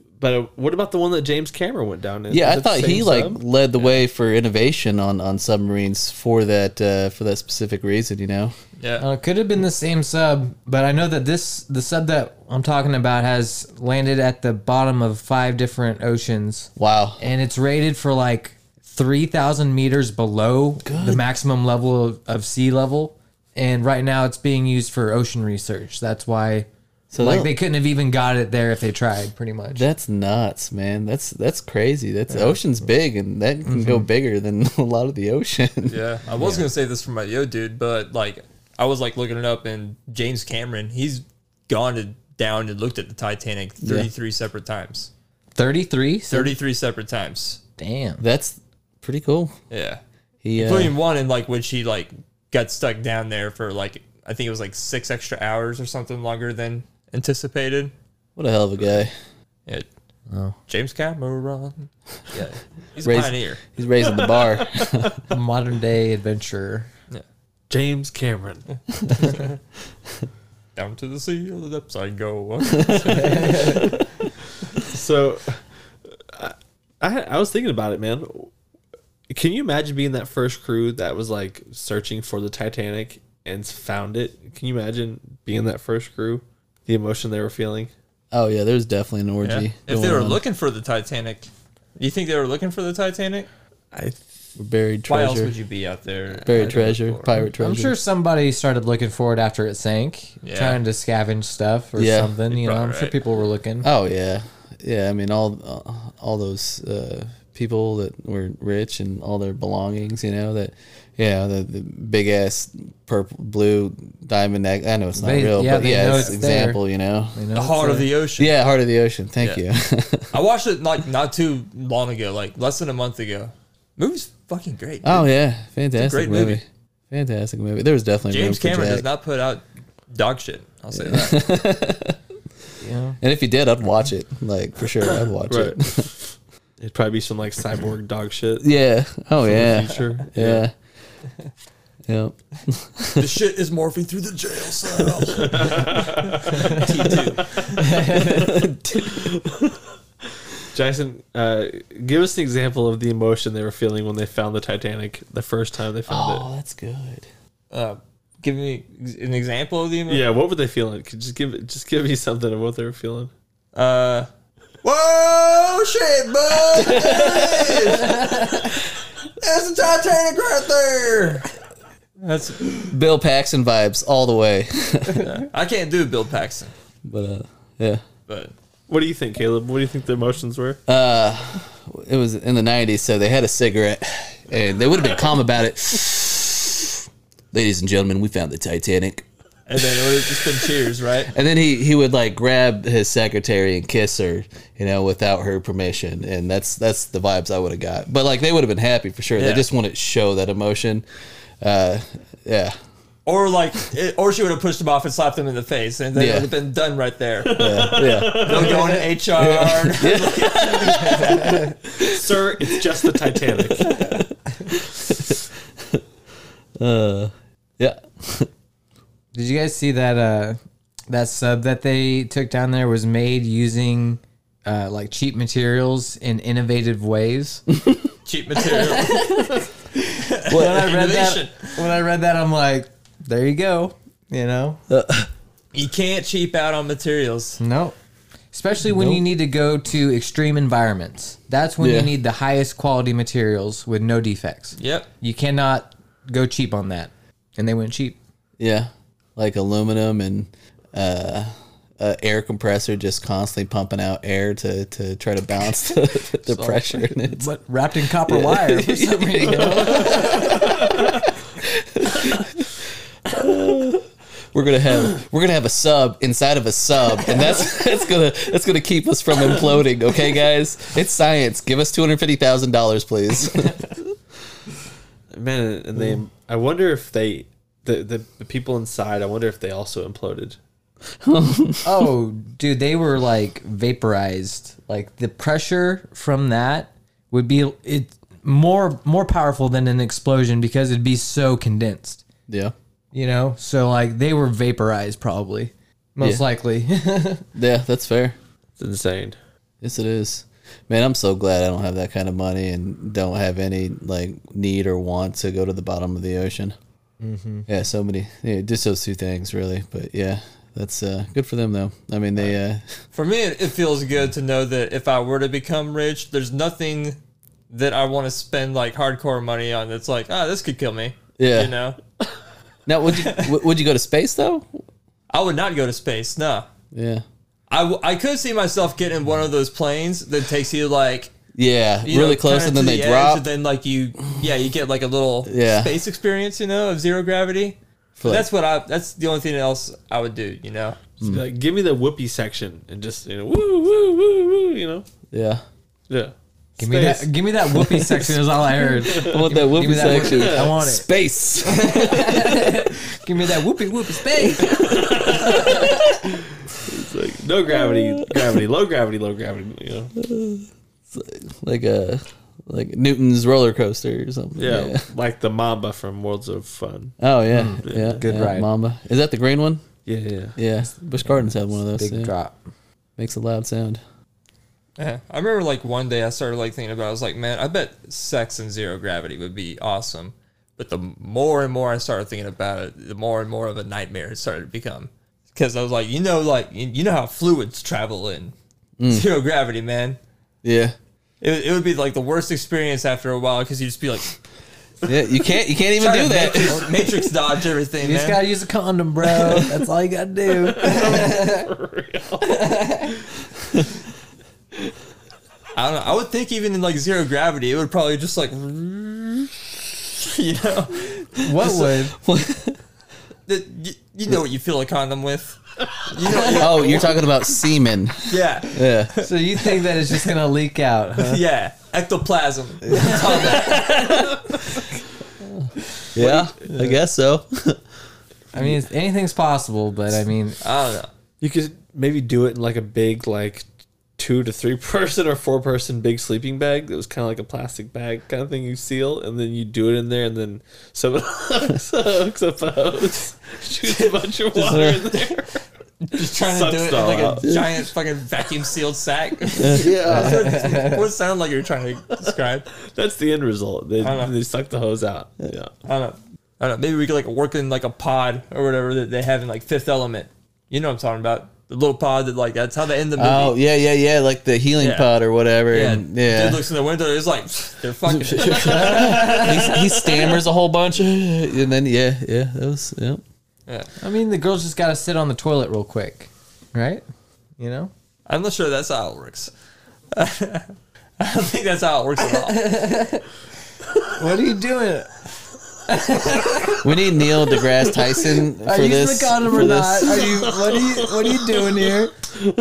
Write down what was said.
But uh, what about the one that James Cameron went down in? Is yeah. I it the thought same he like sub? led the way for innovation on on submarines for that uh, for that specific reason. You know, Yeah, Uh, it could have been the same sub, but I know that this the sub that I'm talking about has landed at the bottom of five different oceans, wow. and it's rated for like three thousand meters below the maximum level of, of sea level. And right now, it's being used for ocean research. That's why So like that- they couldn't have even got it there if they tried, pretty much. that's nuts, man. That's that's crazy. That's ocean's big, and that can go Mm-hmm. bigger than a lot of the ocean. yeah. I was gonna say this for my yo dude, but like, I was like looking it up, and James Cameron, he's gone to down and looked at the Titanic 33 separate times. Thirty-three. So 33 separate times. Damn. That's pretty cool. Yeah. He uh, including one in like when she like got stuck down there for like I think it was like six extra hours or something longer than anticipated. what a hell of a guy. Yeah. James Cameron. Yeah, he's a Oh. Raised- pioneer. He's raising the bar. A modern day adventurer. James Cameron. Down to the sea of the depths I go. so I, I I was thinking about it, man. Can you imagine being that first crew that was like searching for the Titanic and found it? Can you imagine being that first crew? The emotion they were feeling. Oh yeah, there's definitely an Yeah. orgy. If they going were on. looking for the Titanic, you think they were looking for the Titanic? I buried Why treasure, else would you be out there? buried treasure, pirate treasure. I'm sure somebody started looking for it after it sank, Yeah. trying to scavenge stuff or Yeah. something. You know, I'm probably sure right. people were looking. Oh yeah, yeah. I mean, all uh, all those uh, people that were rich and all their belongings. You know that. Yeah, the, the big ass purple blue diamond neck. I know it's not They- real, yeah, but they yeah, know it's it's example. You know. You know, The it's heart of like- the ocean. Yeah, heart of the ocean. Thank you. I watched it like not too long ago, like less than a month ago. Movie's fucking great. dude. oh yeah, fantastic great movie. movie. Fantastic movie. There was definitely room James for Cameron does Jack. not put out dog shit. I'll say that. You know? And if he did, I'd watch it. Like for sure, I'd watch it. Right. It'd probably be some like cyborg dog shit. Yeah. Oh yeah. Future. Yeah. Yep. the shit is morphing through the jail cells. Jackson, uh, give us an example of the emotion they were feeling when they found the Titanic the first time they found Oh, that's good. Uh, give me ex- an example of the it. Yeah, what were they feeling? Could just give just give me something of what they were feeling. Uh, Whoa, shit, bud! There it is! That's the Titanic right there. That's Bill Paxton vibes all the way. I can't do Bill Paxton, but uh, yeah, but What do you think, Caleb? What do you think the emotions were? it was in the '90s, so they had a cigarette, and they would have been calm about it. Ladies and gentlemen, we found the Titanic. and then it would have just been cheers, right? And then he, he would like grab his secretary and kiss her, you know, without her permission. And that's that's the vibes I would have got. But like they would have been happy for sure. Yeah. They just want to show that emotion. Uh, yeah. Or like, it, or she would have pushed him off and slapped him in the face, and then it Yeah. would have been done right there. Yeah. Yeah. They'll go into HR. Sir, it's just the Titanic. Uh, yeah. Did you guys see that uh that sub that they took down there was made using uh like cheap materials in innovative ways? Cheap material. when I read Innovation. that when I read that I'm like, there you go. You know? Uh, You can't cheap out on materials. Nope. Especially when you need to go to extreme environments. That's when Yeah. you need the highest quality materials with no defects. Yep. You cannot go cheap on that. And they went cheap. Yeah, like aluminum and uh, uh, air compressor, just constantly pumping out air to, to try to balance the, the pressure. And it's But wrapped in copper wire for some reason. we're gonna have we're gonna have a sub inside of a sub, and that's that's gonna that's gonna keep us from imploding. Okay, guys, it's science. Give us two hundred fifty thousand dollars, please. Man, and they I wonder if they the, the, the people inside, I wonder if they also imploded. Oh, dude, they were like vaporized. Like the pressure from that would be it more more powerful than an explosion because it'd be so condensed. yeah, You know, so like they were vaporized probably, most Yeah. likely. yeah, that's fair. It's insane. Yes, it is. Man, I'm so glad I don't have that kind of money and don't have any like need or want to go to the bottom of the ocean. Mm-hmm. Yeah, so many. Yeah, just those two things, really. But yeah, that's uh, good for them, though. I mean, they. Uh, For me, it, it feels good to know that if I were to become rich, there's nothing that I want to spend like hardcore money on that's like, ah, this could kill me. Yeah. You know? now, would you w- would you go to space though? I would not go to space. No. Yeah. I, w- I could see myself getting one of those planes that takes you like Yeah, you really know, close, kinda and then to they the edge, drop and then like you yeah you get like a little Yeah. space experience you know of zero gravity. for like, that's what I that's the only thing else I would do you know. Just be Like, give me the whoopee section and just you know woo woo woo woo you know yeah. yeah. give me that give me that whoopee section is all I heard. I want that Give me whoopee that section. whoopee. I want it. Space. Give me that whoopee whoopee space. It's like no gravity, gravity, low gravity, low gravity. You know, like a like Newton's roller coaster or something. yeah, like the Mamba from Worlds of Fun. Oh yeah. yeah. Mm, Good yeah, ride. Mama. Is that the green one? Yeah, yeah. Yeah, Bush Gardens had one of those. Big yeah. drop. Makes a loud sound. Yeah. I remember like one day I started like thinking about it, I was like, man, I bet sex in zero gravity would be awesome. But the more and more I started thinking about it, the more and more of a nightmare it started to become. Because I was like, you know, like you you know how fluids travel in Mm. zero gravity, man. Yeah, It, would- it would be like the worst experience after a while because you just be like, yeah. You can't. You can't even trying do to that. matrix, matrix dodge everything, You just man. gotta use a condom, bro. That's all you gotta do. I don't know. I would think even in like zero gravity, it would probably just like, you know, What would that you, you know what you feel a condom with. You know, Oh, you're talking about semen. yeah. Yeah. so you think that it's just gonna leak out, huh? Yeah, ectoplasm. Yeah. I guess so. I mean, it's- anything's possible, but I mean, I don't know. You could maybe do it in like a big like two to three person or four person big sleeping bag that was kind of like a plastic bag kind of thing you seal, and then you do it in there, and then someone hooks up a hose, shoots a bunch of water in there. Just trying Sucks to do it it all in like out. a giant fucking vacuum sealed sack. Yeah, what would it sound like you're trying to describe? that's the end result. They, I know. they suck the hose out. Yeah, I don't know. I don't know. Maybe we could like work in like a pod or whatever that they have in like Fifth Element. You know what I'm talking about? The little pod that like that's how they end the movie. Oh yeah, yeah, yeah, like the healing Yeah. pot or whatever. yeah. and- Yeah, Dude looks in the window. It's like they're fucking. he, he stammers a whole bunch, and then yeah, yeah, that was yeah. I mean, the girls just got to sit on the toilet real quick, right? You know? I'm not sure that's how it works. I don't think that's how it works at all. What are you doing? We need Neil deGrasse Tyson for Are you this. slick on him or for not? this. Are you, what, are you, what are you doing here?